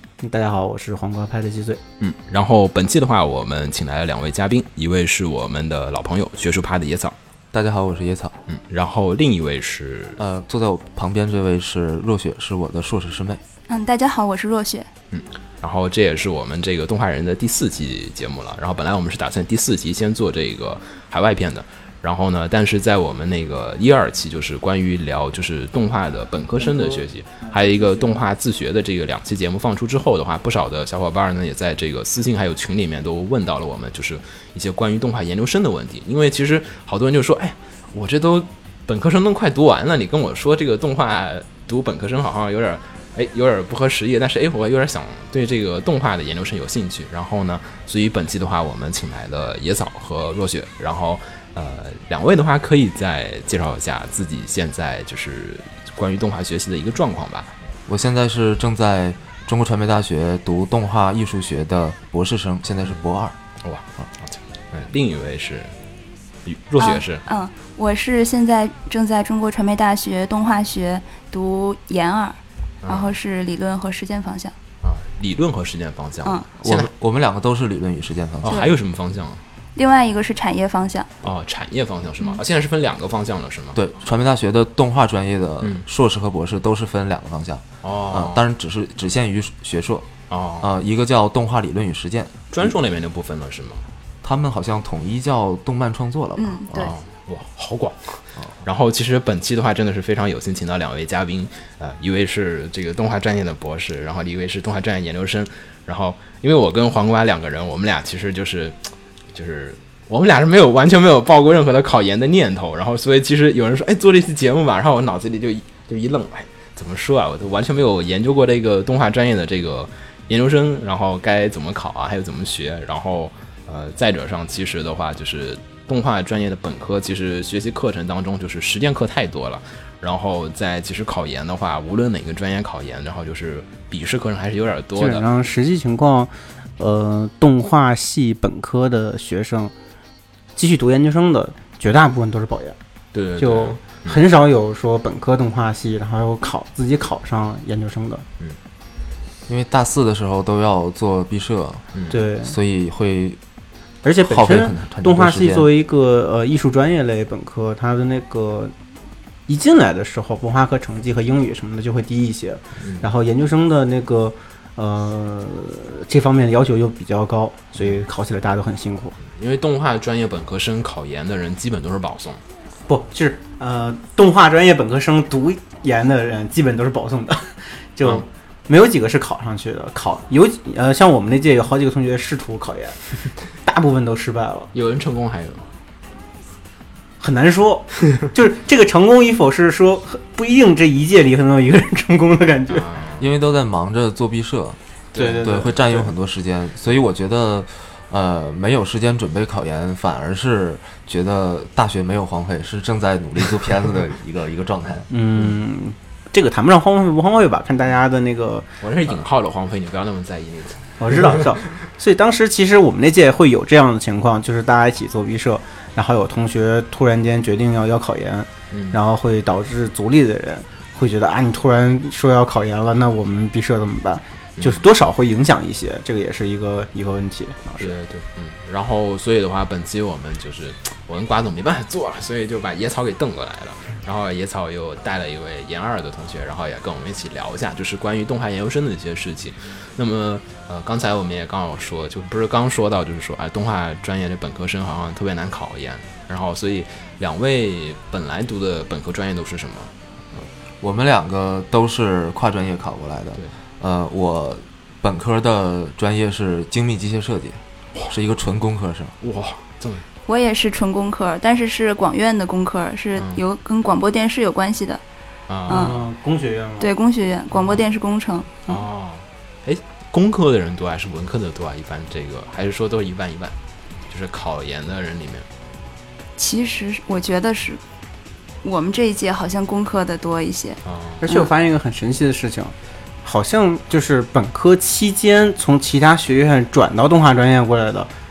大家好，我是黄瓜拍的鸡嘴。嗯，然后本期的话，我们请来了两位嘉宾，一位是我们的老朋友学术派的野草，大家好，我是野草。嗯，然后另一位是呃，坐在我旁边这位是若雪，是我的硕士师妹。嗯，大家好，我是若雪。嗯，然后这也是我们这个动画人的第四期节目了。然后本来我们是打算第四期先做这个海外片的。然后呢？但是在我们那个一二期，就是关于聊就是动画的本科生的学习，还有一个动画自学的这个两期节目放出之后的话，不少的小伙伴呢也在这个私信还有群里面都问到了我们，就是一些关于动画研究生的问题。因为其实好多人就说，哎，我这都本科生都快读完了，你跟我说这个动画读本科生好像有点，哎，有点不合时宜。但是哎，我有点想对这个动画的研究生有兴趣。然后呢，所以本期的话，我们请来了野草和若雪，然后。呃，两位的话可以再介绍一下自己现在就是关于动画学习的一个状况吧。我现在是正在中国传媒大学读动画艺术学的博士生，现在是博二。哇，好，嗯，另一位是若雪是，嗯，我是现在正在中国传媒大学动画学读研二，然后是理论和实践方向。啊，理论和实践方向。嗯，我们我们两个都是理论与实践方向。哦，还有什么方向？另外一个是产业方向哦，产业方向是吗？啊，现在是分两个方向了，是吗？对，传媒大学的动画专业的硕士和博士都是分两个方向哦，嗯，当然只是只限于学硕哦，啊，一个叫动画理论与实践，专硕那边就不分了，是吗？他们好像统一叫动漫创作了吧？嗯，对，哇，好广。然后其实本期的话真的是非常有幸请到两位嘉宾，呃，一位是这个动画专业的博士，然后一位是动画专业研究生。然后因为我跟黄瓜两个人，我们俩其实就是。就是我们俩是没有完全没有报过任何的考研的念头，然后所以其实有人说，哎，做这期节目吧，然后我脑子里就就一愣，哎，怎么说啊？我都完全没有研究过这个动画专业的这个研究生，然后该怎么考啊？还有怎么学？然后呃，再者上，其实的话就是动画专业的本科，其实学习课程当中就是实践课太多了，然后在其实考研的话，无论哪个专业考研，然后就是笔试课程还是有点多的。基本上实际情况。呃，动画系本科的学生继续读研究生的绝大部分都是保研，对，就很少有说本科动画系然后又考自己考上研究生的。嗯，因为大四的时候都要做毕设，对，所以会，而且本身动画系作为一个呃艺术专业类本科，它的那个一进来的时候文化课成绩和英语什么的就会低一些，然后研究生的那个。呃，这方面的要求又比较高，所以考起来大家都很辛苦。因为动画专业本科生考研的人基本都是保送，不就是呃，动画专业本科生读研的人基本都是保送的，就没有几个是考上去的。考有呃，像我们那届有好几个同学试图考研，大部分都失败了。有人成功还有很难说，就是这个成功与否是说不一定这一届里可能有一个人成功的感觉。因为都在忙着做毕设，对对对，会占用很多时间，所以我觉得，呃，没有时间准备考研，反而是觉得大学没有荒废，是正在努力做片子的一个一个状态。嗯，这个谈不上荒废不荒废吧，看大家的那个，我这是引号的荒废，你不要那么在意那个。我知道，知道。所以当时其实我们那届会有这样的情况，就是大家一起做毕设，然后有同学突然间决定要要考研，然后会导致组里的人。会觉得啊，你突然说要考研了，那我们毕设怎么办？就是多少会影响一些，这个也是一个一个问题。对对对，嗯。然后所以的话，本期我们就是我跟瓜总没办法做了，所以就把野草给瞪过来了。然后野草又带了一位研二的同学，然后也跟我们一起聊一下，就是关于动画研究生的一些事情。那么呃，刚才我们也刚好说，就不是刚说到，就是说哎，动画专业的本科生好像特别难考研。然后所以两位本来读的本科专业都是什么？我们两个都是跨专业考过来的。对，呃，我本科的专业是精密机械设计，是一个纯工科生。哇，这么！我也是纯工科，但是是广院的工科，是有跟广播电视有关系的。啊，工学院吗？对，工学院，广播电视工程。哦，哎，工科的人多还是文科的多啊？一般这个还是说都是一半一半？就是考研的人里面。其实我觉得是。我们这一届好像工科的多一些，而且我发现一个很神奇的事情，好像就是本科期间从其他学院转到动画专业过来的，